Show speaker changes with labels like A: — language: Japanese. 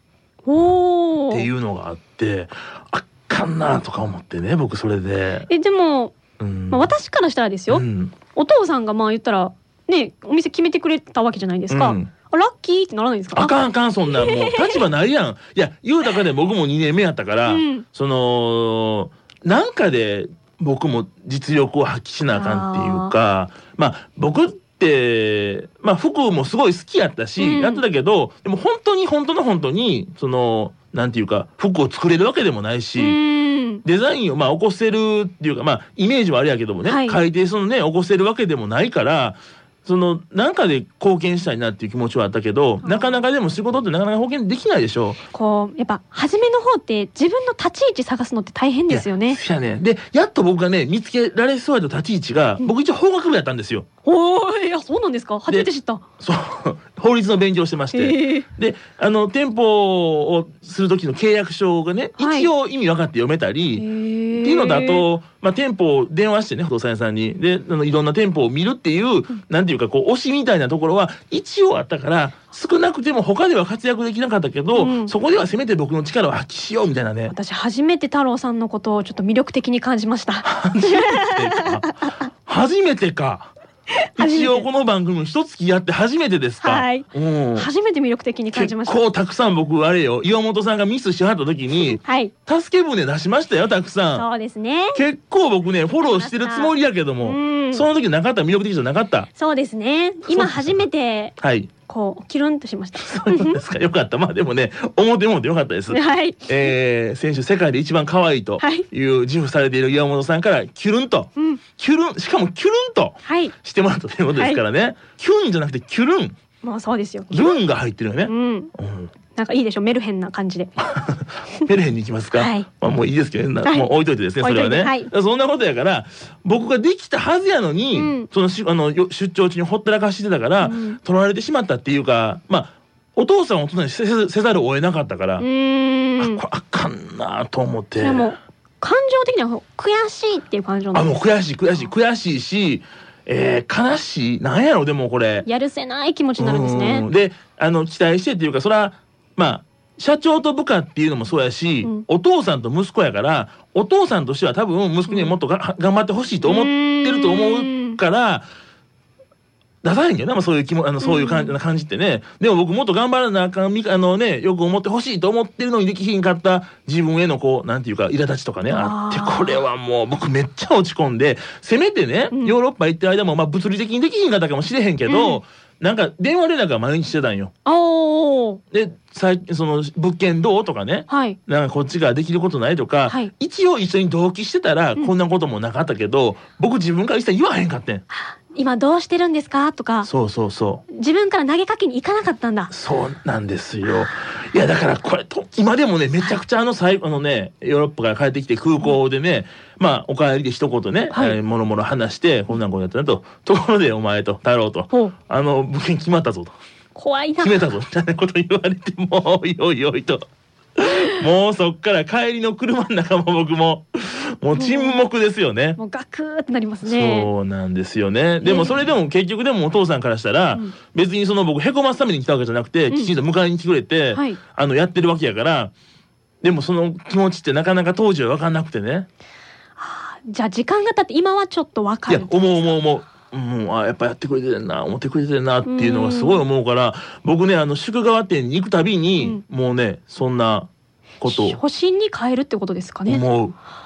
A: おお
B: っていうのがあってあっかんなとか思ってね僕それで。
A: えでも、
B: うん
A: まあ、私からしたらですよ、
B: うん
A: お父さんがまあ言ったらねお店決めてくれたわけじゃないですか、
B: うん
A: あラッキーってならないんですか
B: あかんあかんそんなんもう立場ないやんいや言うたかで僕も2年目やったから、
A: うん
B: そのなんかで僕も実力を発揮しなあかんっていうかまあ僕ってまあ服もすごい好きやったし、
A: うん
B: やってたけどでも本当に本当の本当にそのなんていうか服を作れるわけでもないし。
A: うん
B: デザインをまあ起こせるっていうかまあイメージはあれやけどもね、
A: はい
B: 改定そのね起こせるわけでもないからそのなんかで貢献したいなっていう気持ちはあったけど
A: あー
B: なかなかでも仕事ってなかなか貢献できないでしょ
A: こうやっぱ初めの方って自分の立ち位置探すのって大変ですよね
B: そうやねでやっと僕がね見つけられそうやった立ち位置が、
A: うん
B: 僕一応法学部やったんですよ
A: おーいやそうなんですか初めて知った
B: そう 法律の勉強してまして、
A: へえ
B: であの店舗をする時の契約書がね、
A: はい
B: 一応意味分かって読めたり、って
A: い
B: いうのだと、まあ、店舗を電話してね不動産屋さんにであのいろんな店舗を見るっていう、なんていうかこう推しみたいなところは一応あったから少なくても他では活躍できなかったけど、
A: うん
B: そこではせめて僕の力を発揮しようみたいなね。
A: 私初めて太郎さんのことをちょっと魅力的に感じました
B: 初め てか初めてか
A: 初めて
B: 一応この番組も一月やって初めてですか。
A: はい
B: うん
A: 初めて魅力的に感じました
B: 結構たくさん僕あれよ岩本さんがミスしはった時 に
A: はい
B: 助け舟出しましたよたくさん。
A: そうですね
B: 結構僕ねフォローしてるつもりやけども、
A: うん
B: その時なかった魅力的じゃなかった
A: そうですね今初めて
B: はい
A: こうキュルンとしました
B: そういうことですかよかったまあでもね表もでよかったです、
A: はい
B: えー、先週世界で一番可愛いと
A: はい
B: いう自負されている岩本さんからキュルンと、
A: うん
B: キュルンしかもキュルンと
A: はい
B: してもらったということですからね、キュンじゃなくてキュルン
A: まあそうですよ
B: ルンが入ってるよね
A: う、ん
B: うん、
A: なんかいいでしょメルヘンな感じで。
B: メルヘンに行きますか、
A: はい
B: まあ、もういいですけど、ね
A: はい
B: もう置いといてですねそれはね、
A: 置いといて
B: そんなことやから僕ができたはずやのに、
A: うん
B: そのしあのよ出張中にほったらかしてたから、
A: うん
B: 取られてしまったっていうかまあお父さんをお父さんにせせせざるを得なかったから、
A: う
B: あ
A: ーん。
B: これあかんなと思って
A: それもう感情的には悔しいっていう感情な
B: あ
A: ん
B: もう
A: です。
B: 悔しい悔しい悔しいし、えー悲しいなんやろでもこれ。
A: やるせない気持ちになるんです
B: う
A: ね。
B: であの期待してっていうかそれはまあ社長と部下っていうのもそうやし、
A: うん
B: お父さんと息子やからお父さんとしては多分息子にはもっとが、頑張ってほしいと思ってると思うから。ダサいんだよね、まあ、そういう気もあのそういう感じ,、感じってねでも僕もっと頑張らなあかんみあのねよく思ってほしいと思ってるのにできひんかった自分へのこうなんていうか苛立ちとかねあって
A: あー
B: これはもう僕めっちゃ落ち込んでせめてね、
A: うん
B: ヨーロッパ行ってる間も、まあ、物理的にできひんかったかもしれへんけど、
A: う
B: なんか電話連絡が毎日してたんよ。
A: おお。
B: でさいその物件どうとかね
A: はい。
B: なんかこっちができることないとか、
A: はい
B: 一応一緒に同期してたら
A: ん
B: こんなこともなかったけど、僕自分から一切言わへんかってん。
A: 今どうしてるんですかとか
B: そうそうそ
A: 自分から投げかけに行かなかったんだ
B: う。そうなんですよ。いやだからこれと今でもねめちゃくちゃあの最後あのねヨーロッパから帰ってきて空港でね、まあお帰りで一言ね、
A: はい
B: えーもろもろ話してこんなんこうやったなとところでお前と太郎と
A: ほう
B: あの物件決まったぞと
A: 怖いな
B: 決めた ぞみたいなこと言われてもうおいおいおいともうそっから帰りの車の中も僕ももう沈黙ですよね。
A: もうガクーってなりますね。
B: そうなんですよね。でもそれでも結局でもお父さんからしたら、
A: うん
B: 別にその僕へこますために来たわけじゃなくて、
A: うん
B: きちんと迎えに来てくれて、
A: はい
B: あのやってるわけやから。でもその気持ちってなかなか当時は分かんなくてね。
A: じゃあ時間が経って今はちょっとわか
B: いや
A: る。
B: 思う思う思う。うん、あやっぱやってくれてるな思ってくれてるなっていうのがすごい思うから僕ねあの宿川店に行くたびに、もうねそんなことを
A: 保身に変えるってことですかね。
B: 思う、